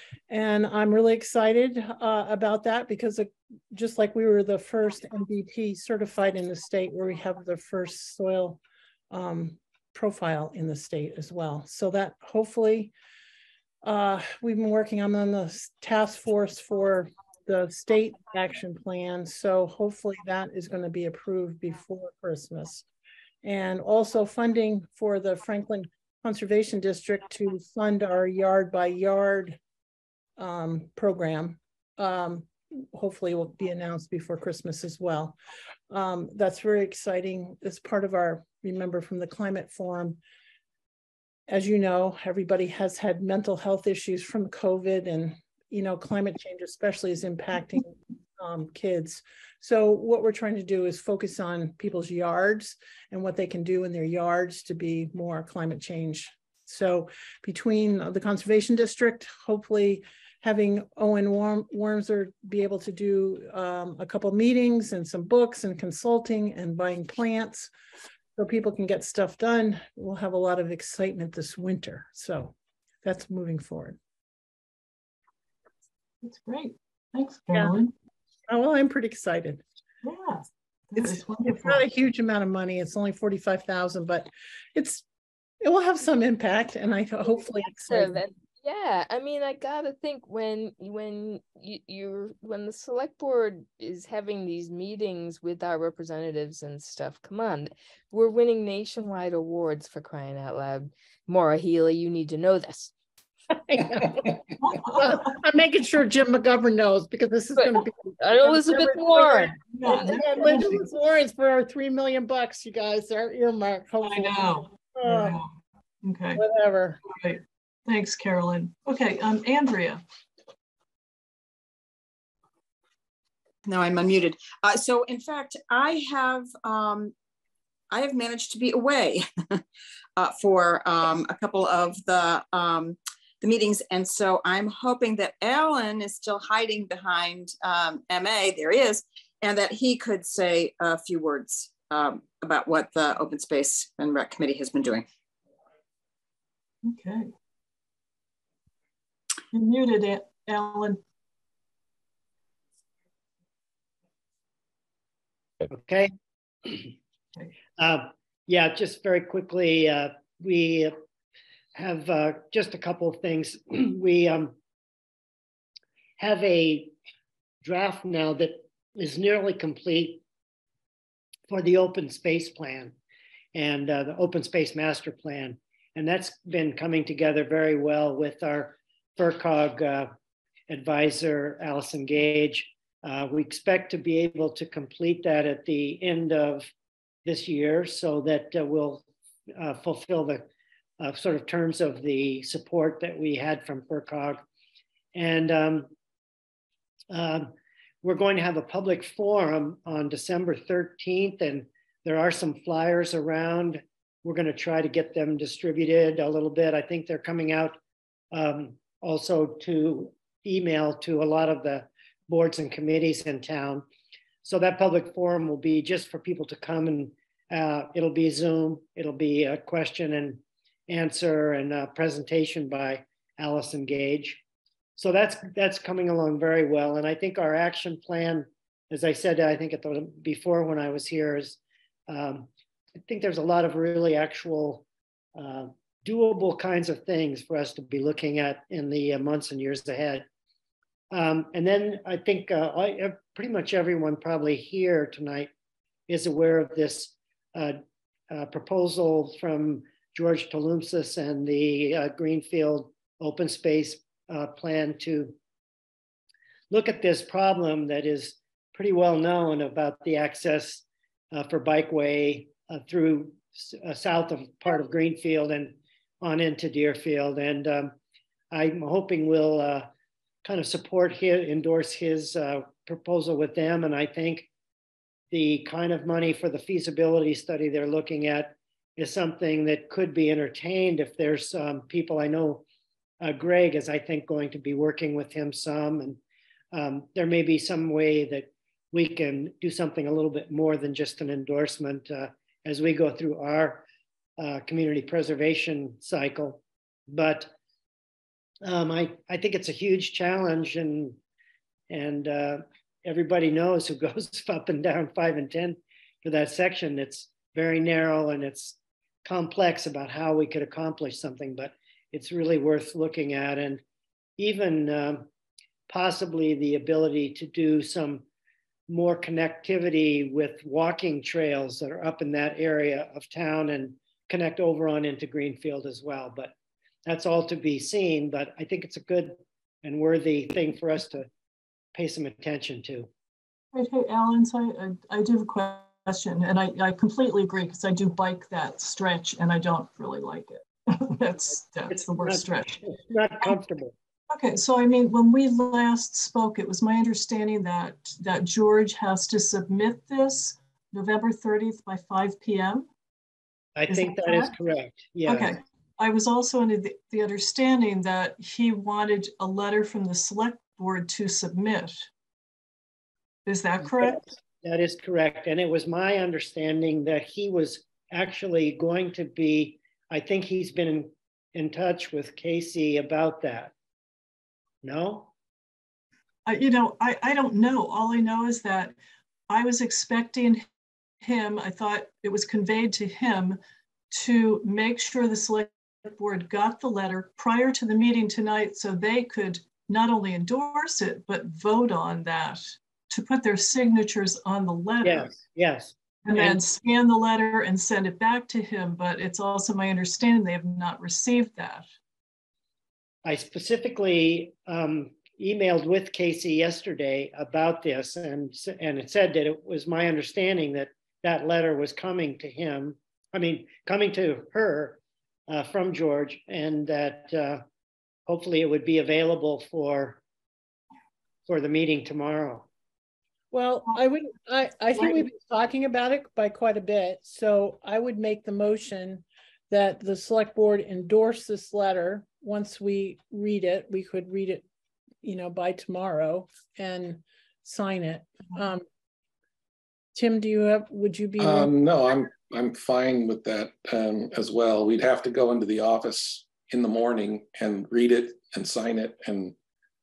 And I'm really excited uh, about that because it, just like we were the first MVP certified in the state where we have the first soil um, profile in the state as well. So that hopefully uh, we've been working on the task force for the state action plan. So hopefully that is going to be approved before Christmas. And also funding for the Franklin Conservation District to fund our yard by yard um, program. Um, hopefully will be announced before Christmas as well. Um, that's very exciting. As part of our, remember from the climate forum, as you know, everybody has had mental health issues from COVID and, you know, climate change especially is impacting um, kids. So what we're trying to do is focus on people's yards and what they can do in their yards to be more climate change. So between the conservation district, hopefully having Owen Worm, Wormser be able to do um, a couple meetings and some books and consulting and buying plants so people can get stuff done. We'll have a lot of excitement this winter. So that's moving forward. That's great. Thanks, Carolyn. Yeah. Oh, well, I'm pretty excited. Yeah. It's, it's not a huge amount of money. It's only 45,000, but it's it will have some impact and I hopefully. Yeah, I mean, I gotta think when when you you're when the select board is having these meetings with our representatives and stuff. Come on, we're winning nationwide awards for crying out loud. Maura Healey, you need to know this. well, I'm making sure Jim McGovern knows because this is going to be Elizabeth Warren. Elizabeth Warren's for our three million bucks, you guys. Our earmark. Hopefully. I know. Uh, I know. Okay. Whatever. Right. Thanks, Carolyn. Okay, um, Andrea. No, I'm unmuted. Uh, so in fact, I have um, I have managed to be away uh, for um, a couple of the um, the meetings, and so I'm hoping that Alan is still hiding behind um, MA. There he is, and that he could say a few words um, about what the Open Space and Rec Committee has been doing. Okay. You're muted, Alan. Okay. Uh, yeah, just very quickly, uh, we have uh, just a couple of things. we um, have a draft now that is nearly complete for the open space plan and uh, the open space master plan. And that's been coming together very well with our FRCOG uh, advisor, Allison Gage. Uh, we expect to be able to complete that at the end of this year so that uh, we'll uh, fulfill the uh, sort of terms of the support that we had from FRCOG. And um, um, we're going to have a public forum on December 13th, and there are some flyers around. We're going to try to get them distributed a little bit. I think they're coming out um, also to email to a lot of the boards and committees in town. So that public forum will be just for people to come and uh, it'll be Zoom, it'll be a question and answer and a presentation by Allison Gage. So that's that's coming along very well. And I think our action plan, as I said, I think the, before when I was here, is um, I think there's a lot of really actual uh, doable kinds of things for us to be looking at in the uh, months and years ahead. Um, and then I think uh, I, pretty much everyone probably here tonight is aware of this uh, uh, proposal from George Taloumsis and the uh, Greenfield Open Space plan to look at this problem that is pretty well known about the access for bikeway through south of part of Greenfield and on into Deerfield. And um, I'm hoping we'll uh, kind of support his, endorse his uh, proposal with them. And I think the kind of money for the feasibility study they're looking at is something that could be entertained if there's um, people I know. Uh, Greg is, I think, going to be working with him some, and um, there may be some way that we can do something a little bit more than just an endorsement uh, as we go through our uh, community preservation cycle. But um, I, I think it's a huge challenge and, and uh, everybody knows who goes up and down five and 10 for that section. It's very narrow and it's complex about how we could accomplish something, but it's really worth looking at. And even um, possibly the ability to do some more connectivity with walking trails that are up in that area of town and connect over on into Greenfield as well. But that's all to be seen. But I think it's a good and worthy thing for us to pay some attention to. Right, hey, Alan, so I, I do have a question, and I, I completely agree because I do bike that stretch and I don't really like it. that's that's it's the worst not, stretch. It's not um, comfortable. Okay, so I mean, when we last spoke, it was my understanding that that George has to submit this November 30th by 5 p.m. I is think that, that is correct. Yeah. Okay. I was also under the, the understanding that he wanted a letter from the select board to submit. Is that correct? That is correct. And it was my understanding that he was actually going to be, I think he's been in, in touch with Casey about that. No? You know, I, I don't know. All I know is that I was expecting him, I thought it was conveyed to him to make sure the select board got the letter prior to the meeting tonight so they could not only endorse it, but vote on that to put their signatures on the letter. Yes, yes. And, and then scan the letter and send it back to him. But it's also my understanding they have not received that. I specifically um, emailed with Casey yesterday about this, and and it said that it was my understanding that that letter was coming to him. I mean, coming to her uh, from George, and that uh, hopefully it would be available for for the meeting tomorrow. Well, I would, I, I think we've been talking about it by quite a bit. So I would make the motion that the select board endorse this letter. Once we read it, we could read it, you know, by tomorrow and sign it. Um, Tim, do you have, would you be? Um, no, I'm, I'm fine with that um, as well. We'd have to go into the office in the morning and read it and sign it and